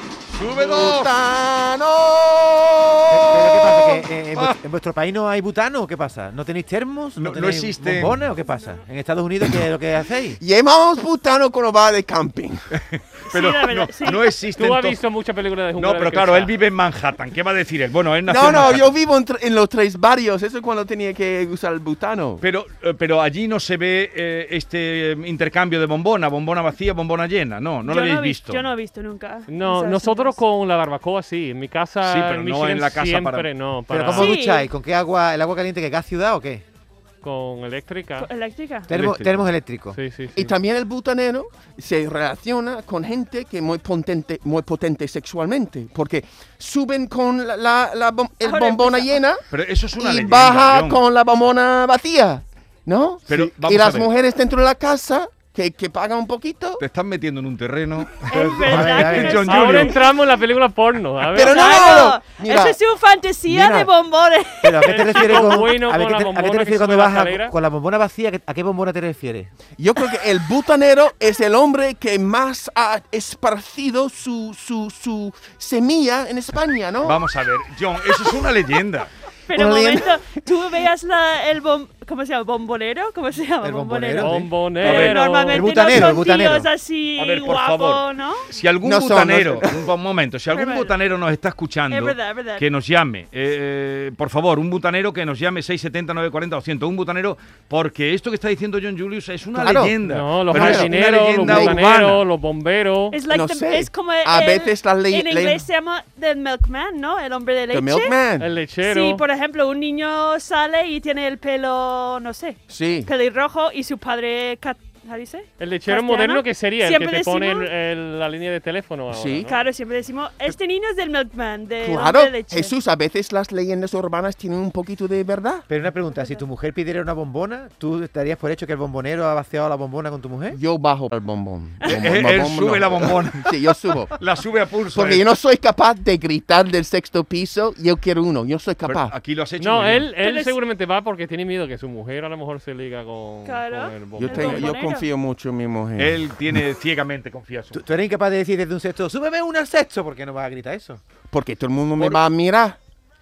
¡Sube dos! ¿Pero qué pasa? ¡Butano! ¿Que, eh, en, vuest- en vuestro país no hay butano o qué pasa? ¿No tenéis termos? No- no tenéis existe. bombones o qué pasa? ¿En Estados Unidos qué es lo que hacéis? Llevamos butano cuando va de camping. Pero Sí, la verdad, no, sí. no existe. Tú has entonces- visto muchas películas de No, jungla pero de claro, Cresa. él vive en Manhattan. ¿Qué va a decir él? Bueno, él nació No, en no, Manhattan. yo vivo en, tr- en los tres barrios. Eso es cuando tenía que usar el butano. Pero, eh, pero allí no se ve eh, este eh, intercambio de bombona, bombona vacía, bombona llena. No, no lo Yo habéis he vi- visto. Yo no he visto nunca. No, esas nosotros cosas. con la barbacoa sí. En mi casa. Sí, pero no Michigan, en la casa siempre, para- no. ¿Pero para- cómo Sí. ducháis? ¿Con qué agua? ¿El agua caliente que gas ciudad o qué? Con eléctrica. Eléctrica. Termo- Eléctrico. termos eléctricos. Sí, sí, sí. Y también el butanero se relaciona con gente que es muy potente, muy potente sexualmente, porque suben con la, la- la bom- el Ahora bombona empieza. llena Pero eso es una y leyenda. baja John. con la bombona vacía, ¿no? Pero Sí. vamos y a las ver. mujeres dentro de la casa que, que pagan un poquito. Te estás metiendo en un terreno. Es verdad. ver, que John no es- Junior. Ahora entramos en la película porno. A ver. Pero no, Claro, no, no. Mira. Eso es su fantasía Mira. de bombones. ¿Pero a qué te El refieres chico con, bueno a ver, con la ¿qué te- a qué bombona te que refieres cuando sube la vas a, escalera? con la bombona vacía? ¿A qué bombona te refieres? Yo creo que el butanero es el hombre que más ha esparcido su, su, su semilla en España, ¿no? Vamos a ver, John, eso es una leyenda. Pero un Una momento, tú veías la, el bom, ¿cómo se llama? ¿Bombonero? ¿Cómo se llama? El bombonero. Pero A ver, Bombonero. normalmente el butanero, no el son butanero. tíos así A ver, por guapo, favor. ¿no? Si algún No son, no butanero, son. un, un momento, si algún Es verdad. butanero nos está escuchando, Es verdad, es verdad. que nos llame. Eh, eh, por favor, un butanero que nos llame 670 940 200, un butanero porque esto que está diciendo John Julius es una Claro. leyenda. No, los pero es una jardineros, los leyenda butaneros, urbana. los bomberos. Es, like No the- sé. es como A el- veces las ley- En ley- inglés se llama The Milkman, ¿no? El hombre de leche. The Milkman. El lechero. Sí, por ejemplo, un niño sale y tiene el pelo, no sé, Sí. pelirrojo y su padre, ca- ¿cómo dice? El lechero Castellano. moderno que sería el que Siempre te pone decimos- el- el- la línea de teléfono ahora. Sí, ¿no? Claro, siempre decimos, este niño es del Milkman, de Claro, de leche. Jesús, a veces las leyendas urbanas tienen un poquito de verdad. Pero una pregunta, si tu mujer pidiera una bombona, ¿tú estarías por hecho que el bombonero ha vaciado la bombona con tu mujer? Yo bajo el bombón. Bombón, él bombón, sube la bombona. Sí, yo subo. La sube a pulso. Porque eh. yo no soy capaz de gritar del sexto piso, yo quiero uno, yo soy Pero capaz. Aquí lo has hecho. No, muy bien. él, él Pero es- seguramente va porque tiene miedo que su mujer a lo mejor se liga con, Claro. con el bombón. Yo, el tengo, yo bombonero. confío mucho en mi mujer. Él tiene ciegamente confianza. ¿Tú, tú eres incapaz de decir desde un sexto, súbeme un al sexto? ¿Por qué no vas a gritar eso? Porque todo el mundo me va a mirar.